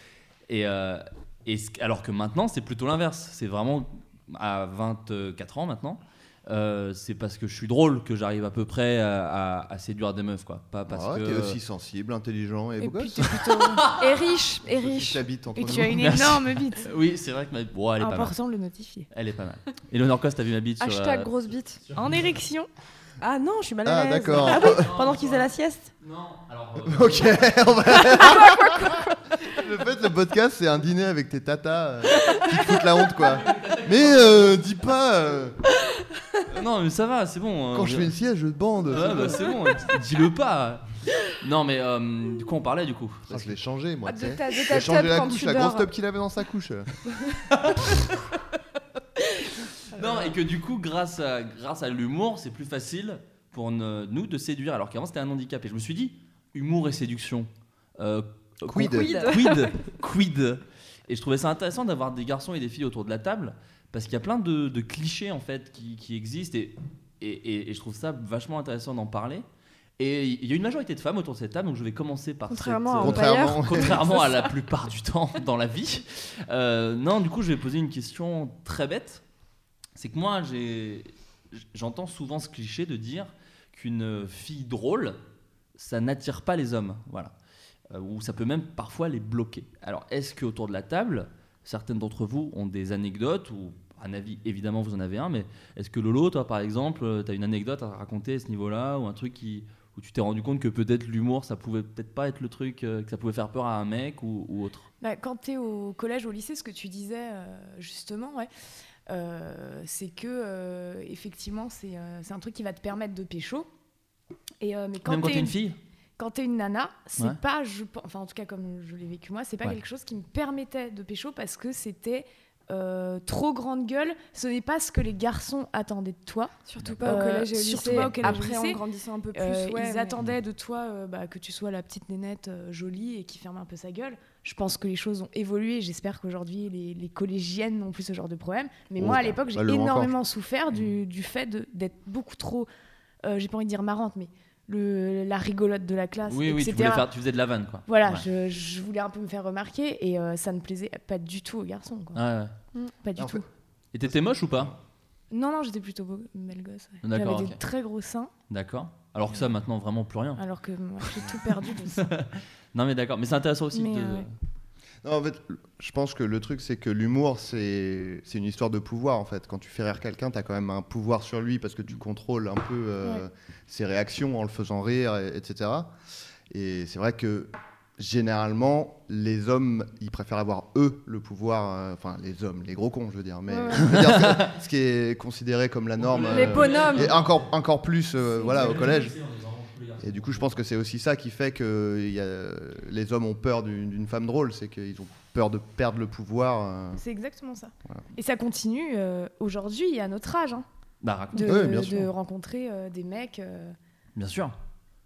Et, euh, et ce- alors que maintenant c'est plutôt l'inverse. C'est vraiment à 24 ans maintenant. euh, c'est parce que je suis drôle que j'arrive à peu près à, à- à séduire des meufs quoi pas parce Ah, que T'es aussi sensible, intelligent et, Et beau puis gosse. t'es plutôt. Et riche, et riche. Tu habites entre Et nous. tu as une Merci. énorme bite. Euh, oui c'est vrai que ma bon, elle est pas mal Important de le notifier. elle est pas mal Eleanor Coste t'as vu ma bite sur, Hashtag euh, grosse bite. En érection. Ah non, je suis mal à Ah l'aise. d'accord. Ah oui, pendant qu'ils aient la sieste. non alors euh, Ok, on va. le fait, le podcast, c'est un dîner avec tes tatas euh, qui te foutent la honte, quoi. Mais euh, dis pas, euh, euh, Non, mais ça va, c'est bon. euh, quand je on- fais une sieste, je te bande. Ouais, bah, c'est bon, dis-le pas. Non, mais euh, du coup, on parlait du coup. Ah, je l'ai changé, moi. Ah, tu De sais. ta, de J'ai ta changé teub la quand couche, tu la grosse dors. top qu'il avait dans sa couche. euh, Non, et que du coup, grâce à, grâce à l'humour, c'est plus facile pour ne- nous de séduire, alors qu'avant c'était un handicap. Et je me suis dit, humour et séduction. euh, Quid. con- Quid. Quid. Et je trouvais ça intéressant d'avoir des garçons et des filles autour de la table, parce qu'il y a plein de, de clichés en fait qui, qui existent, et, et, et- et je trouve ça vachement intéressant d'en parler. Et il y a une majorité de femmes autour de cette table, donc je vais commencer par Contrairement cette, à euh, Contrairement. contrairement à la plupart du temps dans la vie. Euh, non, du coup, je vais poser une question très bête. C'est que moi, j'ai, j'entends souvent ce cliché de dire qu'une fille drôle, ça n'attire pas les hommes, voilà. Euh, ou ça peut même parfois les bloquer. Alors, est-ce que autour de la table, certaines d'entre vous ont des anecdotes ou un avis Évidemment, vous en avez un, mais est-ce que Lolo, toi, par exemple, tu as une anecdote à raconter à ce niveau-là ou un truc qui où tu t'es rendu compte que peut-être l'humour, ça pouvait peut-être pas être le truc, euh, que ça pouvait faire peur à un mec ou, ou autre. Bah, quand tu es au collège, au lycée, ce que tu disais euh, justement, ouais, euh, c'est que euh, effectivement, c'est euh, c'est un truc qui va te permettre de pécho. Et, euh, mais quand Même quand t'es t'es une fille quand t'es une nana, c'est Ouais. pas, je pense, enfin en tout cas comme je l'ai vécu moi, c'est pas Ouais. quelque chose qui me permettait de pécho parce que c'était euh, trop grande gueule. Ce n'est pas ce que les garçons attendaient de toi. Surtout Euh, pas au collège et au lycée. Après, Après, en en grandissant un peu plus, Euh, ils attendaient de toi euh, bah, que tu sois la petite nénette euh, jolie et qui ferme un peu sa gueule. Je pense que les choses ont évolué. J'espère qu'aujourd'hui, les, les collégiennes n'ont plus ce genre de problème. Mais Oh, moi, à l'époque, bah, j'ai elles le ont énormément souffert Mm. du, du fait de- d'être beaucoup trop, euh, j'ai pas envie de dire marrante, mais le, la rigolote de la classe, Oui, oui, etc. tu, voulais faire, tu faisais de la vanne, quoi. Voilà, Ouais. je, je voulais un peu me faire remarquer et euh, ça ne plaisait pas du tout aux garçons. quoi. Ouais, ouais. Pas du En fait- tout. Et t'étais moche ou pas Non, non, j'étais plutôt beau, belle gosse. ouais. J'avais D'accord, ok. des très gros seins D'accord. Alors que ça, maintenant, vraiment plus rien. alors que moi, j'ai tout perdu de ça. Non, mais d'accord. Mais c'est intéressant aussi Mais, de. euh, ouais. Non, en fait, je pense que le truc, c'est que l'humour, c'est c'est une histoire de pouvoir, en fait. Quand tu fais rire quelqu'un, t'as quand même un pouvoir sur lui parce que tu contrôles un peu euh, ses réactions en le faisant rire, et- etc. Et c'est vrai que généralement, les hommes, ils préfèrent avoir eux le pouvoir, euh, enfin les hommes, les gros cons, je veux dire, mais Ouais, ouais. je veux dire, ce- ce qui est considéré comme la norme. Les euh, bonhommes. et encore, encore plus euh, voilà, au collège. Et du coup, je pense. pense que c'est aussi ça qui fait que euh, il y a- les hommes ont peur d'une d'une femme drôle, c'est qu'ils ont peur de perdre le pouvoir. euh. C'est exactement ça. Voilà. Et ça continue euh, aujourd'hui et à notre âge, hein, Bah, raconte. de, Ouais, bien de sûr. rencontrer euh, des mecs euh, Bien sûr.